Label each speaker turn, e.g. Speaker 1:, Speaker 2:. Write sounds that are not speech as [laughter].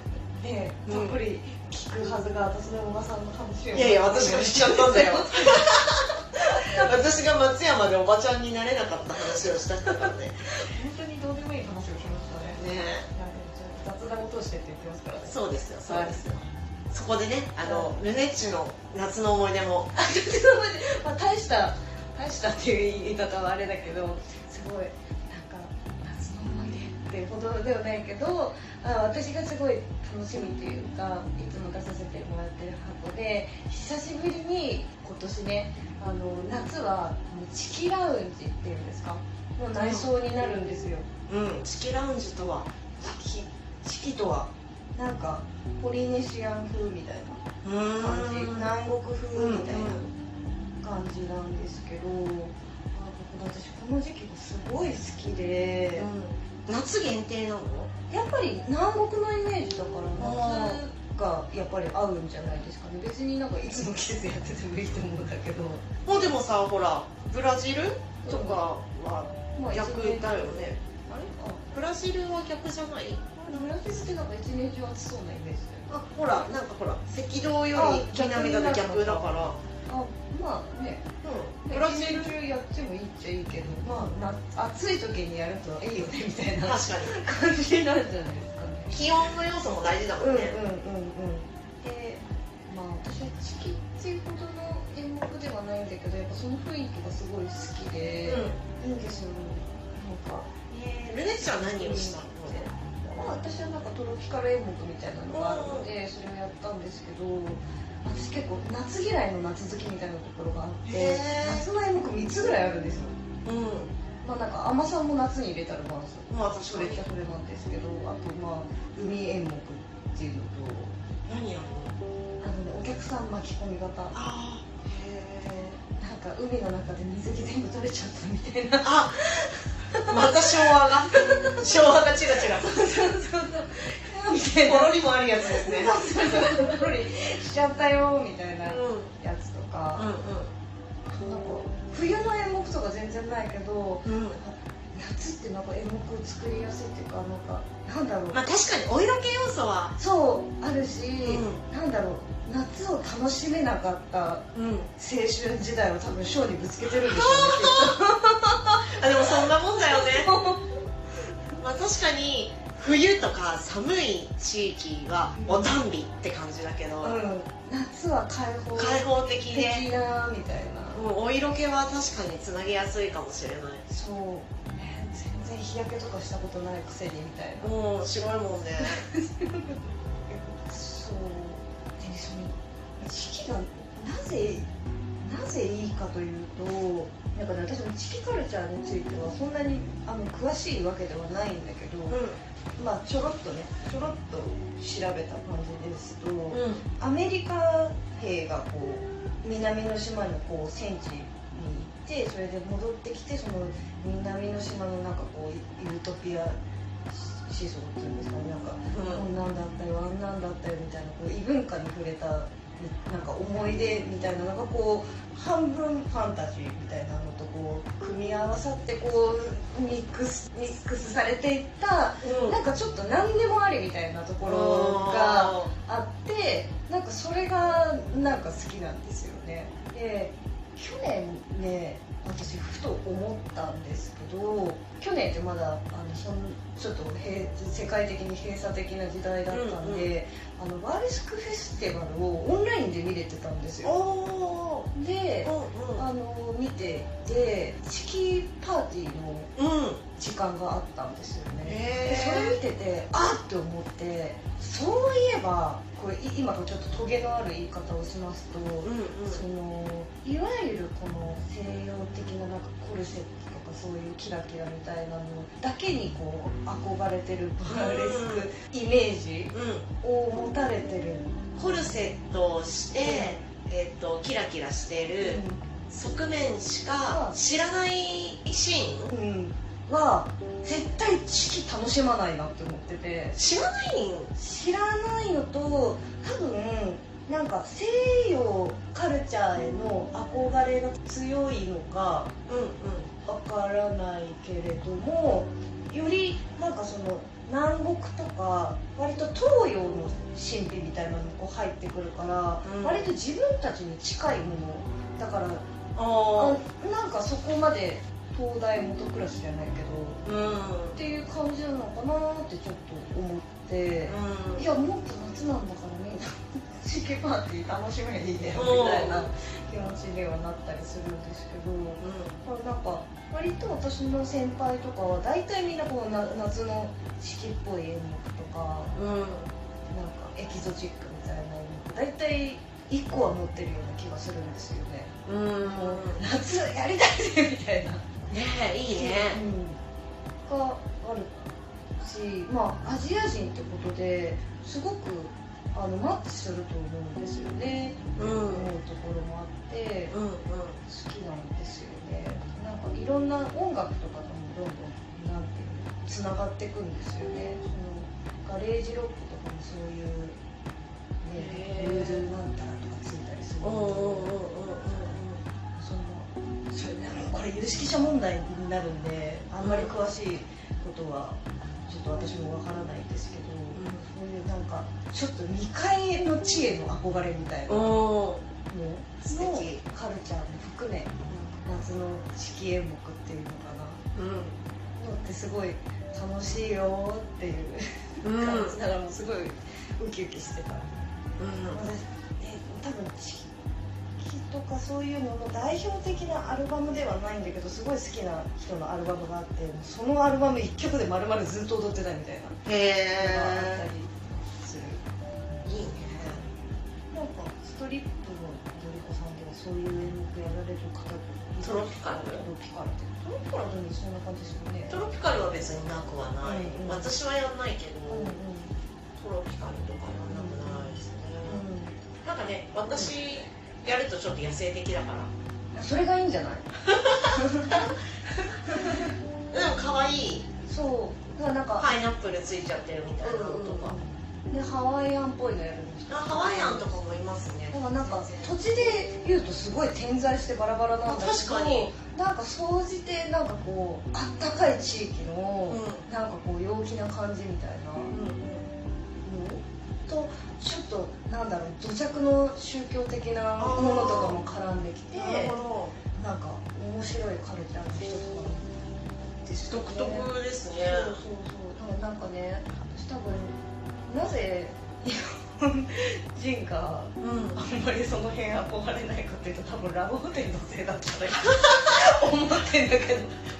Speaker 1: ね
Speaker 2: うん
Speaker 1: たっぷり聞くはずが、私のおばさんの話を
Speaker 2: いやいや私がしちゃったん [laughs] だよ私が松山でおばちゃんになれなかった話をしたからねね
Speaker 1: 本当にどうでもいい話をしましたねなんか雑談を通してって言ってますからね
Speaker 2: そうですよそうですよそこでねあのルネッチの夏の思い出も
Speaker 1: まあ、大した大したっていう言い方はあれだけどすごいなんか夏の思い出ってほどではないけどあ私がすごい楽しみというかいつも出させてもらってる箱で久しぶりに今年ねあの夏はチキラウンジっていうんですかの内装になるんですよ
Speaker 2: うんチキラウンジとは
Speaker 1: チ
Speaker 2: チキとは
Speaker 1: キなんかポリネシアン風みたいな
Speaker 2: うーん
Speaker 1: 感じ南国風みたい
Speaker 2: うん
Speaker 1: な感じなんですけど、あ私この時期がすごい好きで、
Speaker 2: 夏限定なの
Speaker 1: やっぱり南国のイメージだから
Speaker 2: あ
Speaker 1: 夏がやっぱり合うんじゃないですかね別になんかいつも季節やっててもいいと思うんだけど
Speaker 2: もうでもさほらブラジルとかは
Speaker 1: まあ
Speaker 2: 逆
Speaker 1: 一年
Speaker 2: だよね
Speaker 1: あれか
Speaker 2: ブラジルは逆じゃない
Speaker 1: ブラジルってなんか一年中暑そうなイメージだよ
Speaker 2: あほらなんかほら赤道よ
Speaker 1: あ
Speaker 2: り南だと逆だから
Speaker 1: あまあね
Speaker 2: うんブ
Speaker 1: ブ
Speaker 2: ラ
Speaker 1: ラ
Speaker 2: ジ
Speaker 1: ジ
Speaker 2: ル
Speaker 1: ル中やってもいいっちゃいいけどまあな暑い時にやるといいよねみたいな
Speaker 2: 確かに
Speaker 1: 感じなんじゃないですかね
Speaker 2: 気温の要素も大事だも
Speaker 1: うん
Speaker 2: ん
Speaker 1: うんうん
Speaker 2: ね、
Speaker 1: うんでまあ私はチキっていうほどの演目ではないんだけどやっぱその雰囲気がすごい好きで、いいんですよなんか
Speaker 2: うんルネッチは何をしたの
Speaker 1: まあ私はなんかトロピカル演目みたいなのがあるのでそれをやったんですけど私結構夏嫌いの夏好きみたいなところがあって
Speaker 2: へー
Speaker 1: 夏の演目3つぐらいあるんですよ
Speaker 2: うん
Speaker 1: まあなんか甘さも夏に入れたらまず
Speaker 2: まあ私
Speaker 1: そ
Speaker 2: こ
Speaker 1: れ
Speaker 2: れ
Speaker 1: じゃそれなんですけどあとまあ海演目っていうのと
Speaker 2: 何やるの
Speaker 1: あのねお客さん巻き込み型
Speaker 2: あ
Speaker 1: なんか海の中で水着全部取れちゃったみたいな
Speaker 2: あまた昭和 [laughs] が昭和がチラチラ
Speaker 1: そうそうそうみたい
Speaker 2: ポ
Speaker 1: な
Speaker 2: ロリもあるやつですね
Speaker 1: ポロリしちゃったよみたいなや
Speaker 2: うん
Speaker 1: つとか、
Speaker 2: う
Speaker 1: なんか冬の演目とか全然ないけど
Speaker 2: んうんうん
Speaker 1: 夏ってなんか演目を作りやすいっていうかなんかなんだろう、
Speaker 2: まあ確かにお色気要素は
Speaker 1: そうあるし、
Speaker 2: う
Speaker 1: なんだろう夏を楽しめなかった
Speaker 2: うん
Speaker 1: 青春時代を多分ショーにぶつけてるんでしょ
Speaker 2: あでもそんなもんだ [laughs] よね
Speaker 1: うね
Speaker 2: まあ確かに冬とか寒い地域はおたんびって感じだけど、
Speaker 1: きっとうん夏は解放
Speaker 2: 開放的
Speaker 1: 的
Speaker 2: で、
Speaker 1: なみたいな、
Speaker 2: うんお色気は確かにつなげやすいかもしれない
Speaker 1: そう、ね、全然日焼けとかしたことないくせにみたいな
Speaker 2: もう白いもんね
Speaker 1: そうでそのチキがなぜなぜいいかというとなんかね私もチキカルチャーについてはそんなにあの詳しいわけではないんだけど、
Speaker 2: う
Speaker 1: まあちょろっとねちょろっと調べた感じですと、
Speaker 2: んうん
Speaker 1: アメリカ兵がこう南の島のこう戦地に行ってそれで戻ってきてその南の島のなんかこうユートピア思想っていうんですかねなんかこんなんだったよあんなんだったよみたいなこう異文化に触れたなんか思い出みたいなのがこう半分ファンタジーみたいなのとこう組み合わさってこうミックスミックスされていった
Speaker 2: うん
Speaker 1: なんかちょっと何でもありみたいなところが。あってなんかそれがなんか好きなんですよねで去年ね私ふと思ったんですけど去年ってまだあのそんちょっと閉世界的に閉鎖的な時代だったんで、あのバーレスクフェスティバルをオンラインで見れてたんです
Speaker 2: お
Speaker 1: よ
Speaker 2: お
Speaker 1: で
Speaker 2: ー
Speaker 1: あの見ててチキパーティーの
Speaker 2: うんうんうん
Speaker 1: 時間があったんですよね
Speaker 2: へ
Speaker 1: でそれ見ててあっって思ってそういえばこれい今とちょっとトゲのある言い方をしますと、
Speaker 2: うん
Speaker 1: そのいわゆるこの西洋的ななんかコルセットとかそういうキラキラみたいなのだけにこう憧れてるバーレスクイメージ
Speaker 2: うんうん
Speaker 1: を持たれてる、
Speaker 2: コルセットをして、えっとキラキラしてる側面しか知らないシーン
Speaker 1: うんは絶対式楽しまないなって思ってて
Speaker 2: 知らない
Speaker 1: 知らないのと多分なんか西洋カルチャーへの憧れが強いのか
Speaker 2: うんうん
Speaker 1: わからないけれどもよりなんかその南国とか割と東洋の神秘みたいなのがこう入ってくるから、
Speaker 2: うん
Speaker 1: 割と自分たちに近いものだから
Speaker 2: あ
Speaker 1: あなんかそこまで東大元暮らしじゃないけどっ
Speaker 2: あうん
Speaker 1: ていう感じなのかなってちょっと思って、
Speaker 2: うん
Speaker 1: いやもっと夏なんだからね四季パーティー楽しめりいいねみたいな気持ちにはなったりするんですけど。これなんか割と私の先輩とかは大体みんなこうな夏の式っぽい演目とか
Speaker 2: うんうん
Speaker 1: なんかエキゾチックみたいな演目大体1個は持ってるような気がするんですよね
Speaker 2: うん
Speaker 1: 夏やりたいぜみたいな
Speaker 2: ねえいいね
Speaker 1: うん、があるしまあアジア人ってことですごくあのマッチすると思うんですよね
Speaker 2: うんうん
Speaker 1: 思うところもあって
Speaker 2: うん
Speaker 1: 好きなんですよねなんかいろんな音楽とかともどんどんなんていうのつながっていくんですよねそのガレージロックとかもそういうね
Speaker 2: へー
Speaker 1: ルーズなんたらとかついたりする
Speaker 2: おうおうおうおうおう
Speaker 1: そのそれでもこれ有識者問題になるんであんまり詳しいことはちょっと私もわからないんですけど、そういうなんかちょっと未開の地への憧れみたいな
Speaker 2: おうおう
Speaker 1: の
Speaker 2: 素
Speaker 1: の
Speaker 2: 敵
Speaker 1: カルチャーも含め夏の式演目っていうのか
Speaker 2: う
Speaker 1: なのってすごい楽しいよーってい
Speaker 2: んう
Speaker 1: うん感じならもうすごいウキウキしてた、
Speaker 2: うん
Speaker 1: 私え多分式とかそういうのの代表的なアルバムではないんだけどすごい好きな人のアルバムがあってそのアルバム1曲で丸々ずっと踊ってたみたいな
Speaker 2: へ
Speaker 1: のがあった
Speaker 2: え
Speaker 1: りする、
Speaker 2: いいね
Speaker 1: なんかストリップのドリコさんではそういう演目やられる方
Speaker 2: トロピカル
Speaker 1: トロピカルってトロピカルでもそんな感じですよね
Speaker 2: トロピカルは別になくはない、
Speaker 1: うんうん
Speaker 2: 私はやんないけど、
Speaker 1: うんうん
Speaker 2: トロピカルとかやんなくないですね、
Speaker 1: う
Speaker 2: なんかね私やるとちょっと野生的だから
Speaker 1: んそれがいいんじゃない
Speaker 2: でも可愛い
Speaker 1: そうだからなんか、
Speaker 2: パイナップルついちゃってるみたいなのとか、
Speaker 1: でハワイアンっぽいのやるの
Speaker 2: あハワイアンとかもいますね
Speaker 1: だからなんか土地で言うとすごい点在してバラバラなんだけど
Speaker 2: 確かに
Speaker 1: なんか総じてなんかこうあったかい地域
Speaker 2: うんうん
Speaker 1: の、なんかこう陽気な感じみたいな、とちょっとなんだろう土着の宗教的なものとかも絡んできて
Speaker 2: なるほ
Speaker 1: なんか面白いカルチャーの一つかなです
Speaker 2: ど独特ですね
Speaker 1: そうそうそうなんかね私多分なぜ日本人が
Speaker 2: うん
Speaker 1: あんまりその辺憧れないかっていうと多分ラブホテルのせいだったら思ってんだけど